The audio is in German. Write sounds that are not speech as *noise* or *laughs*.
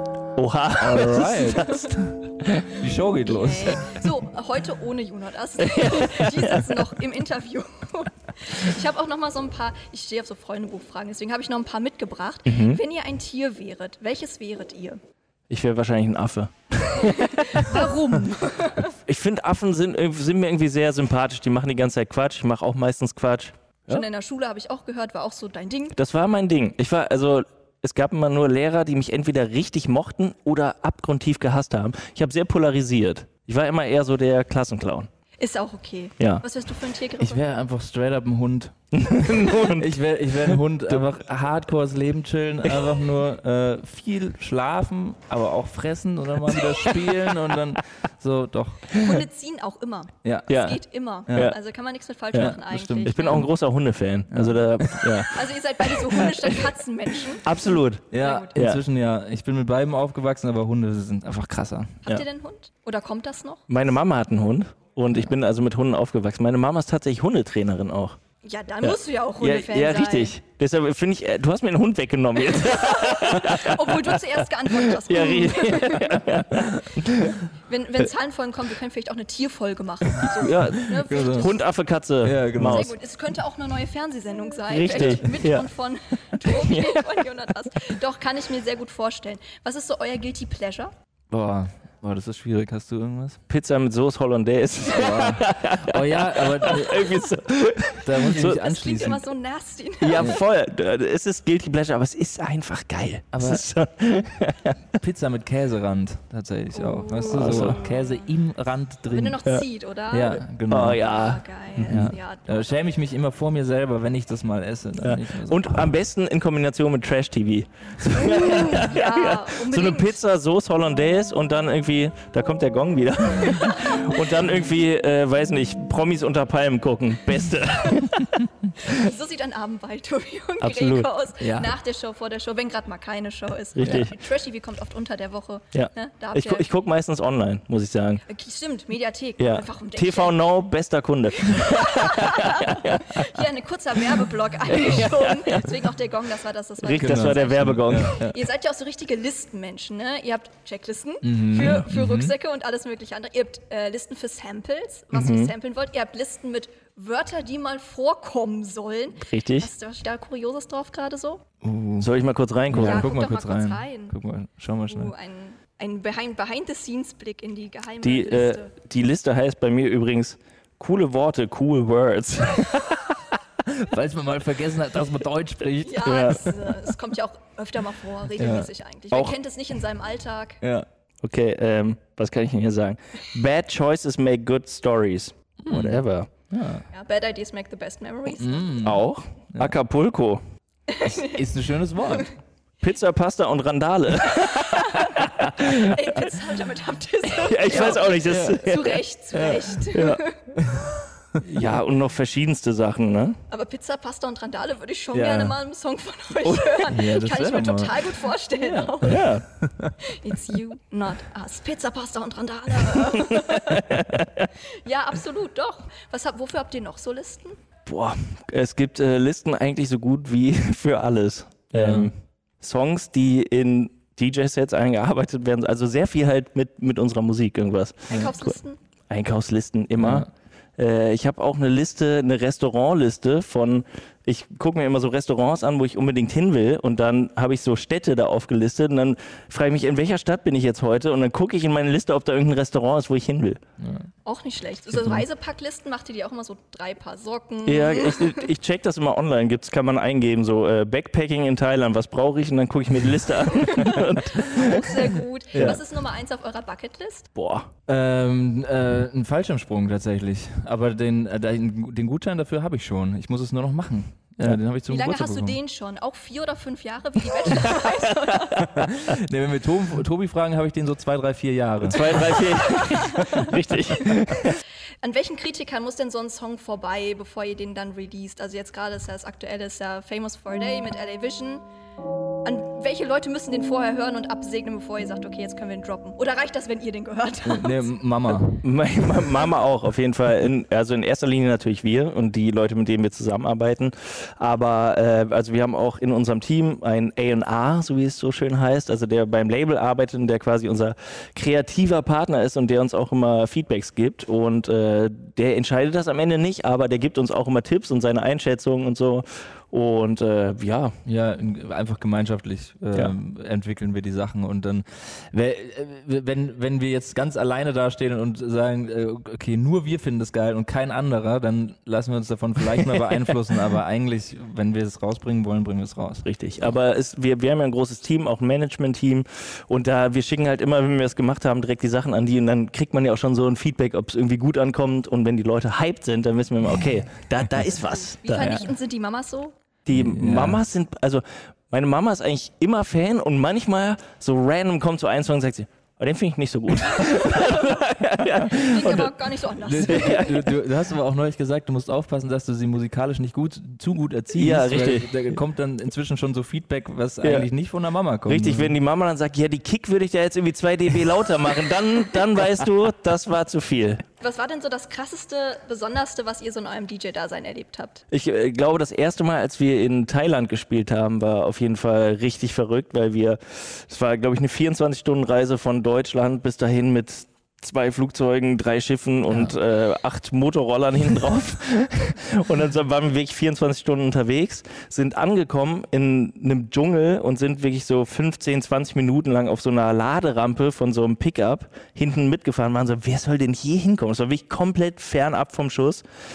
Oha. Alright. Die Show geht los. Yay. So, heute ohne Jonas. Die sitzen noch im Interview. Ich habe auch noch mal so ein paar, ich stehe auf so Freundebuchfragen, deswegen habe ich noch ein paar mitgebracht. Wenn ihr ein Tier wäret, welches wäret ihr? Ich wäre wahrscheinlich ein Affe. Warum? Ich finde, Affen sind, irg- sind mir irgendwie sehr sympathisch. Die machen die ganze Zeit Quatsch. Ich mache auch meistens Quatsch. Schon in der Schule habe ich auch gehört, war auch so dein Ding. Das war mein Ding. Ich war, also, es gab immer nur Lehrer, die mich entweder richtig mochten oder abgrundtief gehasst haben. Ich habe sehr polarisiert. Ich war immer eher so der Klassenclown. Ist auch okay. Ja. Was wärst du für ein Tiergriff? Ich wäre einfach straight up ein *laughs* Hund. Und Ich wäre ich wär ein Hund, einfach hardcore das Leben chillen, einfach nur äh, viel schlafen, aber auch fressen und dann mal wieder spielen und dann so, doch. Hunde ziehen auch immer. Ja. Ja. Es geht immer. Ja. Also kann man nichts mit falsch Ja, machen das eigentlich. stimmt. ich bin auch ein großer Hundefan. Also da, ja, also ihr seid beide so Hunde *laughs* statt Katzenmenschen. absolut. Na Ja, gut. inzwischen ja. Ich bin mit beiden aufgewachsen, aber Hunde sind einfach krasser. Habt ihr denn einen Hund? Oder kommt das noch? Meine Mama hat einen Hund und ich bin also mit Hunden aufgewachsen. Meine Mama ist tatsächlich Hundetrainerin auch. Ja, dann musst du ja auch Ja, Hundefan ja, sein. richtig. halt. Deshalb finde ich, äh, du hast mir den Hund weggenommen jetzt. *laughs* Obwohl du zuerst geantwortet hast. ja, Hm. richtig. Wenn, wenn Zahlenfolgen kommen, wir können vielleicht auch eine Tierfolge machen. So, *laughs* *laughs* Ja. ne? Also, Vielleicht- Hund, Affe, Katze, Ja, genau. Sehr Maus. gut. Es könnte auch eine neue Fernsehsendung sein. Richtig, Vielleicht mit ja. und von *laughs* Tobi *laughs* und Jonatas. Doch, kann ich mir sehr gut vorstellen. Was ist so euer Guilty Pleasure? Boah. Boah, das ist schwierig. Hast du irgendwas? Pizza mit Soße Hollandaise. *laughs* Oh ja, aber da, Irgendwie so. da muss ich So- Das mich klingt anschließen. immer so nasty. Ja, voll. Es ist Guilty Pleasure, aber es ist einfach geil. Aber- es ist schon, Pizza mit Käserand tatsächlich auch. Weißt du, so Also. Käse im Rand drin. Oh. Wenn du noch zieht, oder? *laughs* ja, genau. oh Ah, ja. geil. Ja. Da schäme ich mich immer vor mir selber, wenn ich das mal esse. Dann bin ich immer so, Und am besten in Kombination mit Trash-TV. Ja, Ah, unbedingt. So eine Pizza, Soße Hollandaise und dann irgendwie, da kommt der Gong wieder. *laughs* und dann irgendwie, äh, weiß nicht, Promis unter Palmen gucken. Beste. So sieht ein Abend bei *laughs* Tobi und Absolut. Gregor aus. Ja. Nach der Show, vor der Show, wenn gerade mal keine Show ist. Richtig. Ja. Trash TV kommt oft unter der Woche. Ja. Ne? Da habt Ich, gu ihr, ich gucke meistens online, muss ich sagen. Äh, Stimmt, Mediathek. Ja. Einfach um TV Now, *laughs* bester Kunde. Hier ein kurzer Werbeblock eingeschoben. Deswegen auch der Gong, das war das, das war Richtig, das. das war der Werbegong. Ihr seid Genau. ja auch so richtige Listenmenschen, ne? Ihr habt Checklisten Mhm. für, für Rucksäcke und alles mögliche andere. Ihr habt äh, Listen für Samples, was Mhm. ihr samplen wollt. Ihr habt Listen mit Wörtern, die mal vorkommen sollen. Richtig. Was was steht da Kurioses drauf gerade so? Soll ich mal kurz reingucken? Ja, ja, guck guck mal doch mal kurz kurz rein. rein. Guck mal, schau mal schnell. Uh, ein ein Behind- Behind-the-Scenes-Blick in die geheime Die, äh, Liste. die Liste heißt bei mir übrigens coole Worte, cool Words. *laughs* Falls man mal vergessen hat, dass man Deutsch spricht. *laughs* ja, ja. Es, äh, es kommt ja auch öfter mal vor, regelmäßig eigentlich. Wer Auch- kennt es nicht in seinem Alltag? Ja. Okay, ähm, was kann ich denn hier sagen? Bad choices make good stories. Hm. Whatever. Ja, bad ideas make the best memories. Auch Acapulco. Hm, Ist ein schönes Wort. Pizza, Pasta und Randale. *laughs* Ey, Pizza, und damit habt ihr es. *laughs* ja, ich weiß auch nicht. Das, *laughs* ja. Zu Recht, zu Recht. und noch verschiedenste Sachen, ne? Aber Pizza, Pasta und Randale würde ich schon Ja. Oh. gerne mal einen Song von euch hören. Ja, das Kann wär ich mir doch mal- total gut vorstellen. auch. Ja. It's you, not us. Pizza, Pasta und Randale. ja, absolut, doch. Was hab, wofür habt ihr noch so Listen? Boah, es gibt äh, Listen eigentlich so gut wie *laughs* für alles. Ähm, Songs, die in DJ-Sets eingearbeitet werden. Also sehr viel halt mit, mit unserer Musik irgendwas. Einkaufslisten? Einkaufslisten immer. Äh, ich habe auch eine Liste, eine Restaurantliste von, ich gucke mir immer so Restaurants an, wo ich unbedingt hin will und dann habe ich so Städte da aufgelistet und dann frage ich mich, in welcher Stadt bin ich jetzt heute und dann gucke ich in meine Liste, ob da irgendein Restaurant ist, wo ich hin will. Auch nicht schlecht. So Reisepacklisten macht ihr die auch immer so drei Paar Socken. *laughs* Ja, ich, ich check das immer online, gibt's, kann man eingeben, so äh, Backpacking in Thailand, was brauche ich und dann gucke ich mir die Liste an. Auch sehr gut. Was ist Nummer eins auf eurer Bucketlist? Boah, Ähm, äh, ein Fallschirmsprung tatsächlich. Aber den, äh, den den Gutschein dafür habe ich schon. Ich muss es nur noch machen. Ja, den habe ich zum Wie lange Geburtstag hast du bekommen. den schon? Auch vier oder fünf Jahre? Wie die Bachelor- Nee, wenn wir Tobi, Tobi fragen, habe ich den so zwei, drei, vier *laughs* Jahre. zwei, drei, vier. *laughs* Richtig. An welchen Kritikern muss denn so ein Song vorbei, bevor ihr den dann released? Also jetzt gerade ist ja das aktuelle ist ja Famous for a Day mit LA Vision. An welche Leute müssen den vorher hören und absegnen, bevor ihr sagt, okay, jetzt können wir ihn droppen? Oder reicht das, wenn ihr den gehört habt? Nee, Mama. Meine Ma- Mama auch, auf jeden Fall. In, also in erster Linie natürlich wir und die Leute, mit denen wir zusammenarbeiten. Aber äh, also wir haben auch in unserem Team ein A&R, so wie es so schön heißt, also der beim Label arbeitet und der quasi unser kreativer Partner ist und der uns auch immer Feedbacks gibt. Und äh, der entscheidet das am Ende nicht, aber der gibt uns auch immer Tipps und seine Einschätzungen und so. Und äh, ja, Ja, in, einfach gemeinschaftlich ähm, entwickeln wir die Sachen und dann, wer- äh, wenn, wenn wir jetzt ganz alleine dastehen und sagen, äh, okay, nur wir finden das geil und kein anderer, dann lassen wir uns davon *laughs* vielleicht mal beeinflussen, aber eigentlich, wenn wir es rausbringen wollen, bringen wir es raus. richtig. Aber es, wir, wir haben ja ein großes Team, auch ein Management-Team. Und da, wir schicken halt immer, wenn wir es gemacht haben, direkt die Sachen an die. Und dann kriegt man ja auch schon so ein Feedback, ob es irgendwie gut ankommt. Und wenn die Leute hyped sind, dann wissen wir immer, okay, da, da ist was. Wie Da, vernichtend sind die Mamas so? Die Mamas sind, also meine Mama ist eigentlich immer Fan und manchmal so random kommt so ein Song und sagt sie, "Oh, den finde ich nicht so gut. Klingt aber gar nicht so *laughs* anders. Du, du, du, du hast aber auch neulich gesagt, du musst aufpassen, dass du sie musikalisch nicht gut, zu gut erziehst. Ja, weil richtig. Da kommt dann inzwischen schon so Feedback, was eigentlich nicht von der Mama kommt. Richtig, wenn die Mama dann sagt, ja, die Kick würde ich da jetzt irgendwie 2 dB lauter machen, dann, dann weißt du, das war zu viel. Was war denn so das krasseste, besonderste, was ihr so in eurem DJ-Dasein erlebt habt? Ich äh, glaube, das erste Mal, als wir in Thailand gespielt haben, war auf jeden Fall richtig verrückt, weil wir, es war, glaube ich, eine 24-Stunden-Reise von Deutschland bis dahin mit zwei Flugzeugen, drei Schiffen und äh, acht Motorrollern hinten drauf. und dann so- waren wir wirklich 24 Stunden unterwegs, sind angekommen in einem Dschungel und sind wirklich so 15, 20 Minuten lang auf so einer Laderampe von so einem Pickup hinten mitgefahren, waren so, wer soll denn hier hinkommen? Es war wirklich komplett fernab vom Schuss.